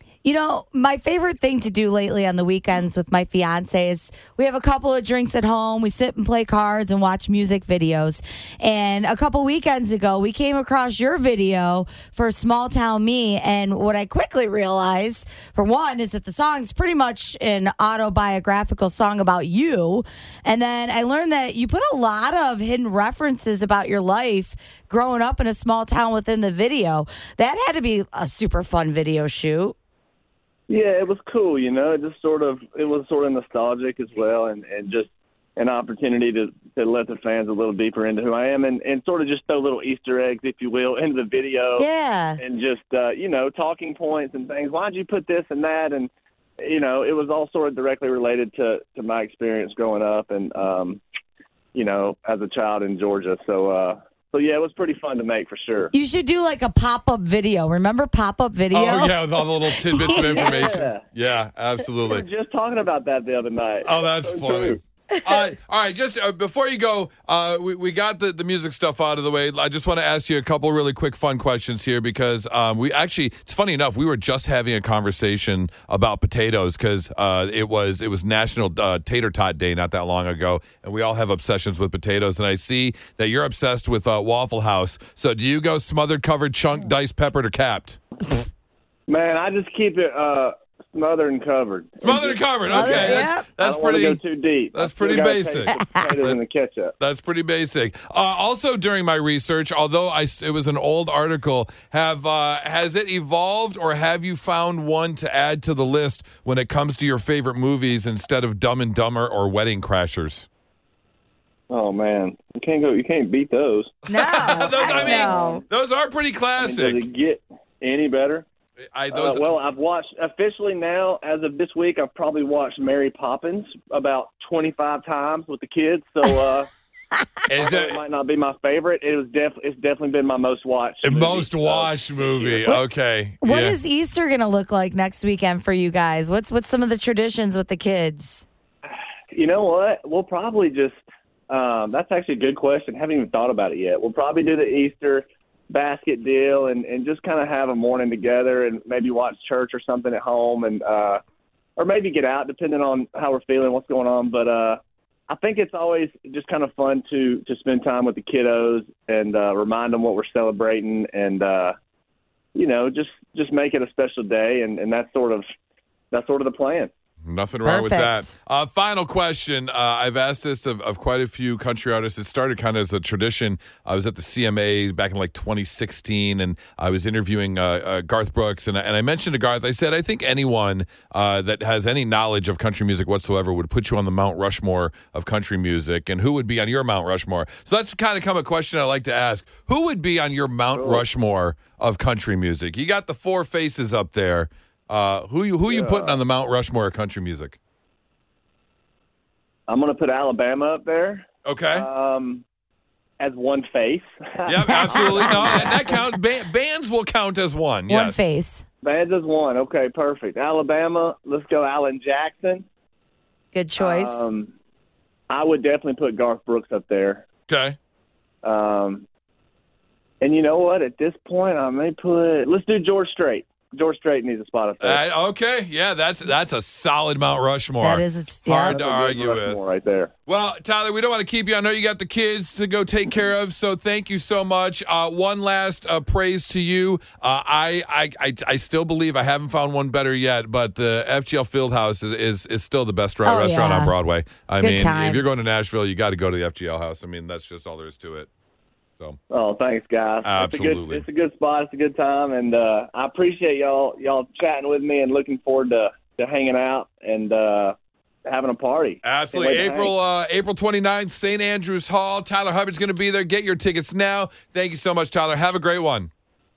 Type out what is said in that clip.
You know, my favorite thing to do lately on the weekends with my fiance is we have a couple of drinks at home. We sit and play cards and watch music videos. And a couple weekends ago, we came across your video for Small Town Me. And what I quickly realized, for one, is that the song's pretty much an autobiographical song about you. And then I learned that you put a lot of hidden references about your life growing up in a small town within the video. That had to be a super fun video shoot. Yeah, it was cool, you know. It just sort of it was sort of nostalgic as well and and just an opportunity to to let the fans a little deeper into who I am and and sort of just throw little easter eggs if you will into the video. Yeah. and just uh, you know talking points and things. Why'd you put this and that? And you know, it was all sort of directly related to to my experience growing up and um, you know as a child in Georgia. So uh, so yeah, it was pretty fun to make for sure. You should do like a pop up video. Remember pop up video? Oh yeah, with all the little tidbits of information. Yeah, Yeah. We were absolutely. just talking about that the other night. Oh, that's So funny. true. uh, all right, just uh, before you go, uh, we, we got the, the music stuff out of the way. I just want to ask you a couple really quick fun questions here because um, we actually, it's funny enough, we were just having a conversation about potatoes because uh, it was it was National uh, Tater Tot Day not that long ago, and we all have obsessions with potatoes. And I see that you're obsessed with uh, Waffle House. So do you go smothered, covered, chunk, diced, peppered, or capped? Man, I just keep it uh, smothered and covered. Smothered and covered. Okay, that's, Smothered, yep. I that's don't pretty. want to go too deep. that's I still pretty gotta basic. taste the potatoes and the ketchup. That's pretty basic. Uh, also, during my research, although I s it was an old article, have uh, has it evolved or have you found one to add to the list when it comes to your favorite movies instead of Dumb and Dumber or Wedding Crashers? Oh man, you can't go. You can't beat those. No. those, I, mean, Uh, know. those are pretty Does classic. it get any better? I, Uh, those, well, I've watched officially now, as of this week, I've probably watched Mary Poppins about 25 times with the kids. So uh, is although it it might not be my favorite. It was def- it's definitely been my most watched. movie. most So, watched movie? Okay. What yeah. is Easter gonna look like next weekend for you guys? What's what's some of the traditions with the kids? You know what? We'll probably just. Um, that's actually a good question. Haven't even thought about it yet. We'll probably do the Easter basket deal and and just kind of have a morning together and maybe watch church or something at home and uh or maybe get out depending on how we're feeling, what's going on. But uh I think it's always just kind of fun to to spend time with the kiddos and uh, remind them what we're celebrating and uh, you know just just make it a special day and and that's sort of that's sort of the plan. Nothing wrong with that. Perfect. Uh, final question. Uh, I've asked this of, of quite a few country artists. It started kind of as a tradition. I was at the CMAs back in like 2016, and I was interviewing uh, uh, Garth Brooks, and I, and I mentioned to Garth, I said, I think anyone uh, that has any knowledge of country music whatsoever would put you on the Mount Rushmore of country music, and who would be on your Mount Rushmore? So that's kind of come a question I like to ask. Who would be on your Mount Rushmore of country music? You got the four faces up there. Uh, who you who you putting on the Mount Rushmore of country music? I'm gonna put Alabama up there. Okay. um, as one face. yep, absolutely. No, that, that count. Ba- bands will count as one. One Yes. face. Bands as one. Okay, perfect. Alabama. Let's go, Alan Jackson. Good choice. Um, I would definitely put Garth Brooks up there. Okay. Um, and you know what? At this point, I may put. Let's do George Strait. George Strait needs a spot up there. Uh, okay. Yeah, that's that's a solid Mount Rushmore. that is yeah. hard That's to a good argue Rushmore with. right there. Well, Tyler, we don't want to keep you. I know you got the kids to go take care of, so thank you so much. Uh, one last uh, praise to you. Uh, I, I I I still believe I haven't found one better yet, but the FGL Fieldhouse is is, is still the best ra- Oh, restaurant yeah. on Broadway. I Good mean, if times. you're going to Nashville, you got to go to the FGL House. I mean, that's just all there is to it. So. Oh, thanks, guys. It's a good- Absolutely. It's a good, spot. It's a good time, and uh, I appreciate y'all y'all chatting with me and looking forward to to hanging out. And uh, having a party. Absolutely. Can't wait to April uh, April 29th, St. Andrews Hall. Tyler Hubbard's going to be there. Get your tickets now. Thank you so much, Tyler. Have a great one.